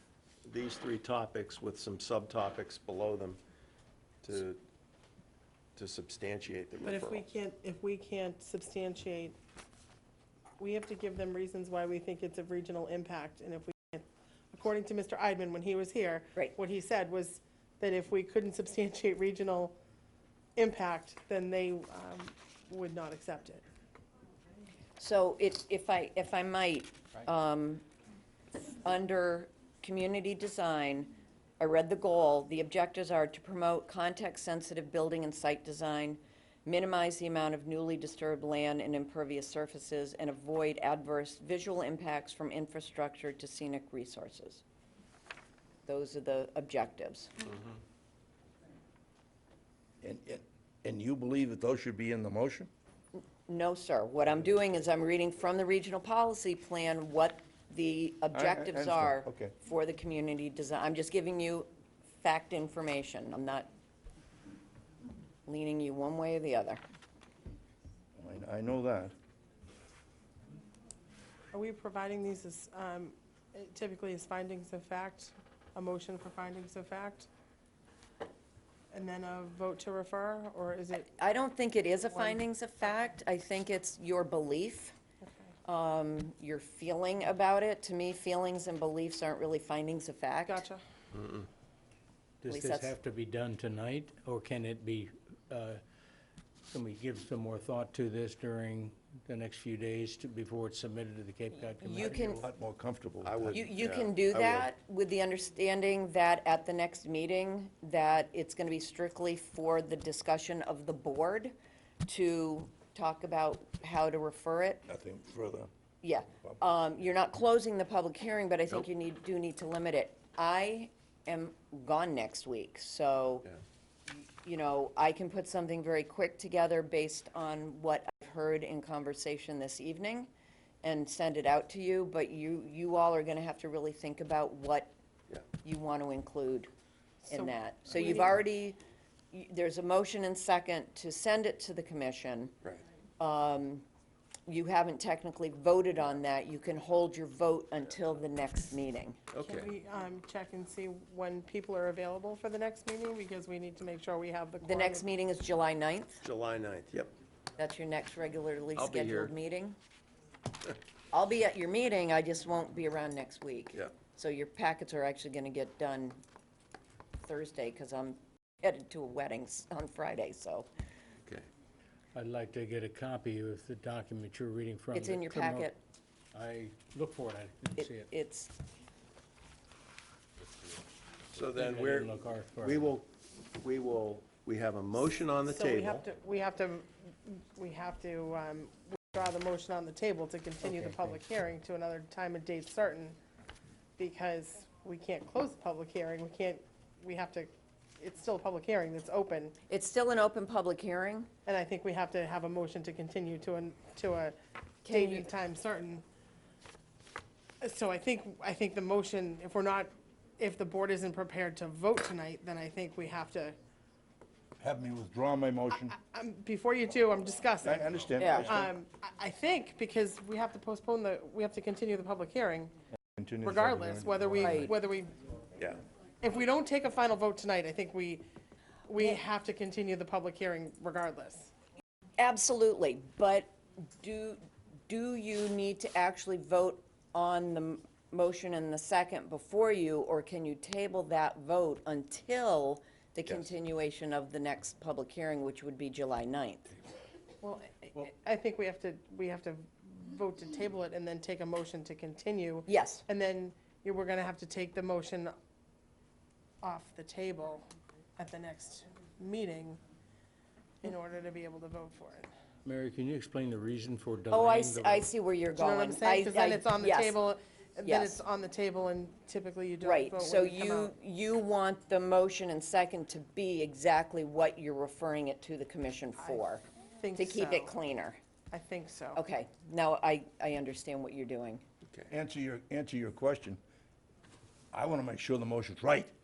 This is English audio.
these three topics with some subtopics below them to, to substantiate the But if we referral. can't, if we can't substantiate, we have to give them reasons why we think it's of regional impact, and if we can't, according to Mr. Eidman, when he was here. Right. What he said was that if we couldn't substantiate regional impact, then they um, would not accept it. So it, if I, if I might, um, under community design, I read the goal, the objectives are to promote context-sensitive building and site design, minimize the amount of newly disturbed land and impervious surfaces, and avoid adverse visual impacts from infrastructure to scenic resources. Those are the objectives. And, and- and you believe that those should be in the motion? No, sir. What I'm doing is I'm reading from the regional policy plan what the objectives understand. are Okay. for the community design. I'm just giving you fact information. I'm not leaning you one way or the other. I, I know that. Are we providing these as, um, typically as findings of fact, a motion for findings of fact? And then a vote to refer, or is it, I don't think it is a findings of fact. I think it's your belief, um, your feeling about it. To me, feelings and beliefs aren't really findings of fact. gotcha, Does least this that's- have to be done tonight, or can it be, uh, can we give some more thought to this during the next few days to- before it's submitted to the Cape Cod You Commission? can, A lot more comfortable I with would- that. You, you yeah, can do I will. that with the understanding that at the next meeting, that it's gonna be strictly for the discussion of the board to talk about how to refer it. Nothing further. Yeah, um, you're not closing the public hearing, but I think you need, do need to limit it. I am gone next week, so, you know, I can put something very quick together based on what I've heard in conversation this evening and send it out to you, but you, you all are gonna have to really think about what Yeah. you want to include So- in that. So you've already, y- there's a motion and second to send it to the commission Right. you haven't technically voted on that, you can hold your vote until the next meeting. Okay. can we, um, check and see when people are available for the next meeting, because we need to make sure we have the. The quorum. next meeting is July 9th. July 9th, yep. That's your next regularly I'll be here. scheduled meeting. I'll be at your meeting, I just won't be around next week. Yeah. So your packets are actually going to get done Thursday, because I'm headed to a wedding s- on Friday, so Okay. I'd like to get a copy of the document you're reading from. it's the in your criminal- packet. I look for it, I didn't It- see it. It's, So then I we're, didn't look hard for we it. will, we will, we have a motion on the So we table. have to, we have to, we have to, um, withdraw the motion on the table to continue the Okay, public hearing to another time and date certain, because we can't close the public hearing, we can't, we have to, it's still a public hearing that's open. it's still an open public hearing. And I think we have to have a motion to continue to an, to a date and time certain. So I think, I think the motion, if we're not, if the board isn't prepared to vote tonight, then I think we have to, Have me withdraw my motion. um, before you do, I'm I discussing. understand. I Yeah. understand. Um, I, I think, because we have to postpone the, we have to continue the public hearing Continue the public regardless, hearing. whether we, Right. whether we, Yeah. if we don't take a final vote tonight, I think we, we have to continue the public hearing regardless. Absolutely, but do, do you need to actually vote on the m- motion and the second before you, or can you table that vote until the continuation of the next public hearing, which would be July 9th? Well, I- I think we have to, we have to vote to table it and then take a motion to continue. Yes. And then you- we're gonna have to take the motion off the table at the next meeting in order to be able to vote for it. Mary, can you explain the reason for delaying Oh, I, the s- I vote? see where you're Do you going. know what I'm saying? Because then I- I- it's on the yes, table, then yes. it's on the table, and typically you don't Right, vote so when you come you, out. you want the motion and second to be exactly what you're referring it to the commission for? think To keep it so. cleaner. I think so. Okay, now I, I understand what you're doing. Answer your, answer your question. I want to make sure the motion's right.